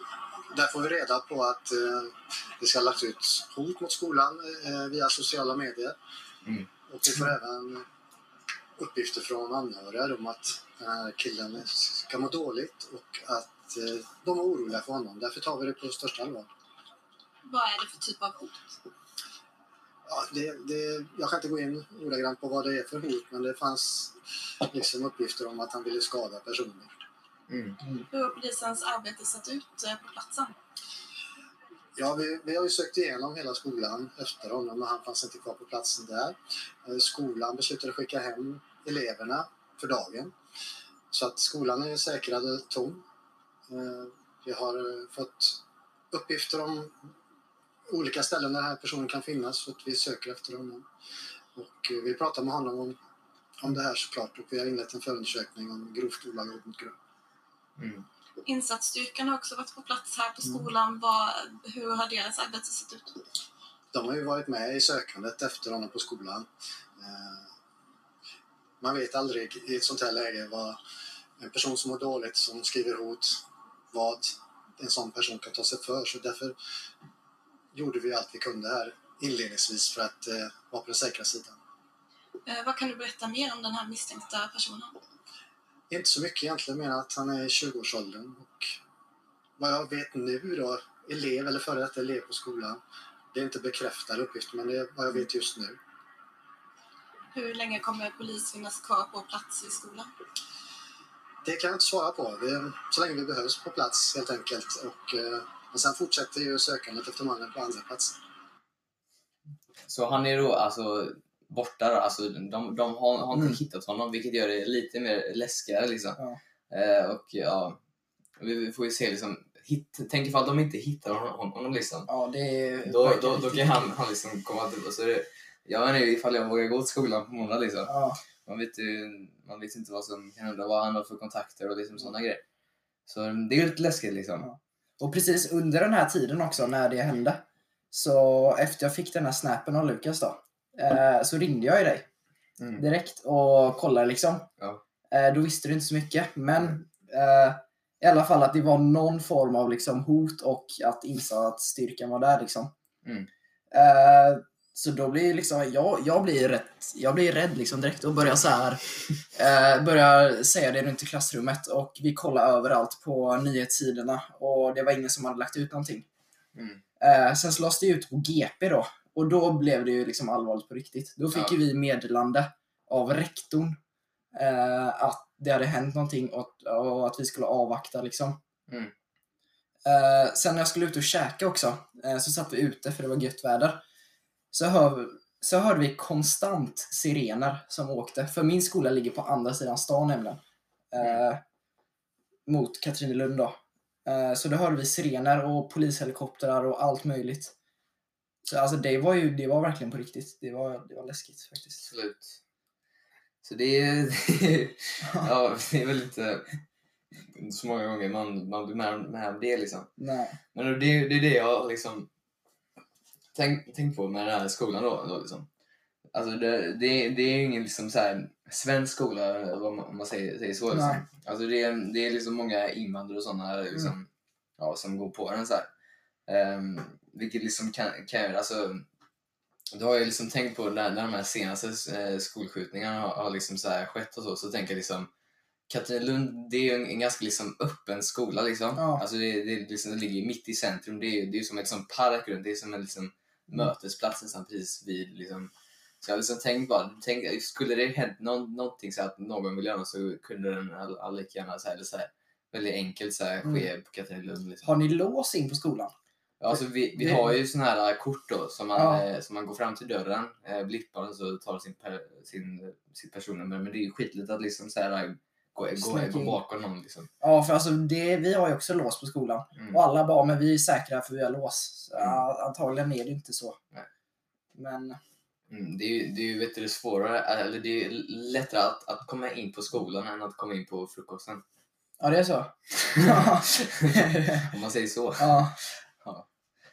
där får vi reda på att eh, det ska ha lagts ut hot mot skolan eh, via sociala medier. Mm. Och vi får även uppgifter från anhöriga om att den här killen ska må dåligt och att eh, de är oroliga för honom. Därför tar vi det på största allvar. Vad är det för typ av hot? Ja, det, det, jag kan inte gå in ordagrant på vad det är för hot men det fanns liksom uppgifter om att han ville skada personer. Mm. Hur har polisens arbete sett ut eh, på platsen? Ja, vi, vi har ju sökt igenom hela skolan efter honom, men han fanns inte kvar på platsen där. Eh, Skolan beslutade skicka hem eleverna för dagen. Så att skolan är säkrad och tom. Eh, Vi har eh, fått uppgifter om olika ställen där den här personen kan finnas, så att vi söker efter honom. Och eh, vi pratar med honom om, om det här såklart och vi har inlett en förundersökning om grovt olaga hot mot grupp. Mm. Insatsstyrkan har också varit på plats här på skolan. Vad, hur har deras arbete sett ut? De har ju varit med i sökandet efter honom på skolan. Eh, Man vet aldrig i ett sånt här läge vad en person som mår dåligt, som skriver hot, vad en sån person kan ta sig för. Så därför gjorde vi allt vi kunde här inledningsvis för att eh, vara på den säkra sidan. Eh, vad kan du berätta mer om den här misstänkta personen? Inte så mycket egentligen, men att han är i 20-årsåldern och vad jag vet nu då, elev eller före detta elev på skolan Det är inte bekräftade uppgifter, men det är vad jag vet just nu. Hur länge kommer polis finnas kvar på plats i skolan? Det kan jag inte svara på. Vi, så länge vi behövs på plats helt enkelt. Och, eh, men sen fortsätter ju sökandet efter mannen på andra plats. Så han är då alltså borta då, alltså de, de har, har inte Mm. hittat honom vilket gör det lite mer läskigare liksom. Ja. Eh, och ja, vi, vi får ju se liksom, hit, tänk ifall de inte hittar hon- honom liksom. Ja, det är... Då, då, då kan han, han liksom komma till och så är det, jag vet inte ifall jag vågar gå till skolan på måndag liksom. Ja, Man vet ju man vet inte vad som kan hända, vad han har för kontakter och liksom sådana grejer. Så det är ju lite läskigt liksom. Ja. och precis under den här tiden också, när det hände, så efter jag fick den här snappen av Lukas då, eh, så ringde jag ju dig Mm. direkt och kollade liksom. Ja. Mm. Eh, då visste du inte så mycket, men eh, i alla fall att det var någon form av liksom hot och att insatsstyrkan var där liksom. Mm. Eh, så då blir ju liksom, jag, jag blir rätt, jag blir rädd liksom direkt och börjar så här, eh, börjar säga det runt i klassrummet och vi kollade överallt på nyhetssidorna och det var ingen som hade lagt ut någonting. Mm. Eh, sen så lades det ut på GP då. Och då blev det ju liksom allvarligt på riktigt. Då fick Ja. ju vi meddelande av rektorn eh, att det hade hänt någonting och, och att vi skulle avvakta liksom. Mm. Eh, sen när jag skulle ut och käka också, eh, så satt vi ute för det var gött väder. Så, hör, så hörde vi konstant sirener som åkte. För min skola ligger på andra sidan stan nämligen. Eh, Mot Katrinelund då. Eh, Så då hörde vi sirener och polishelikoptrar och allt möjligt. Så alltså det var ju det var verkligen på riktigt. Det var, det var läskigt faktiskt. Absolut. Så det är, ja, det är väl inte inte så många gånger man, man blir med, med om det liksom. Nej. Men det, det är det jag har liksom tänkt tänk på med den här skolan då. då liksom. Alltså det, det, det är ju ingen liksom så här svensk skola eller vad man, om man säger, säger så. Liksom. Nej. Alltså det, är- det är liksom många invandrare och sådana liksom, ja, som går på den så här. Ehm, vilket liksom kan, kan göra, alltså då har jag liksom tänkt på när, när de här senaste eh, skolskjutningarna har, har liksom så här skett och så, så tänker jag liksom Katrinelund, det är ju en, en ganska liksom öppen skola liksom. Ja. Alltså det, det, är liksom, det ligger ju mitt i centrum. Det är ju det är ju som en liksom park runt, det är som en liksom mötesplats nästan precis vid liksom. Så jag har liksom tänkt bara, tänk, skulle det hänt någon, någonting så att någon vill göra något så kunde den all, all lika gärna så här, eller så här, väldigt enkelt så här, ske på Katrinelund. Liksom. Har ni lås in på skolan? Ja, alltså vi, vi Det- har ju såna här äh, kort då som man, Ja. eh, som man går fram till dörren, eh, blippar och så tar sin, per, sin sitt personnummer. Men det är ju skitligt att liksom så här, eh, gå, gå, Sneak gå in. bakom någon liksom. Ja, för alltså det, vi har ju också lås på skolan. Mm. Och alla bara, men vi är säkra för vi har lås. Mm. Ja, antagligen är det inte så. Nej. Men Mm, det är ju, det är ju vet du, svårare, äh, eller det är ju lättare att, att komma in på skolan än att komma in på frukosten. ja, det är så. Om man säger så. ja. Ja.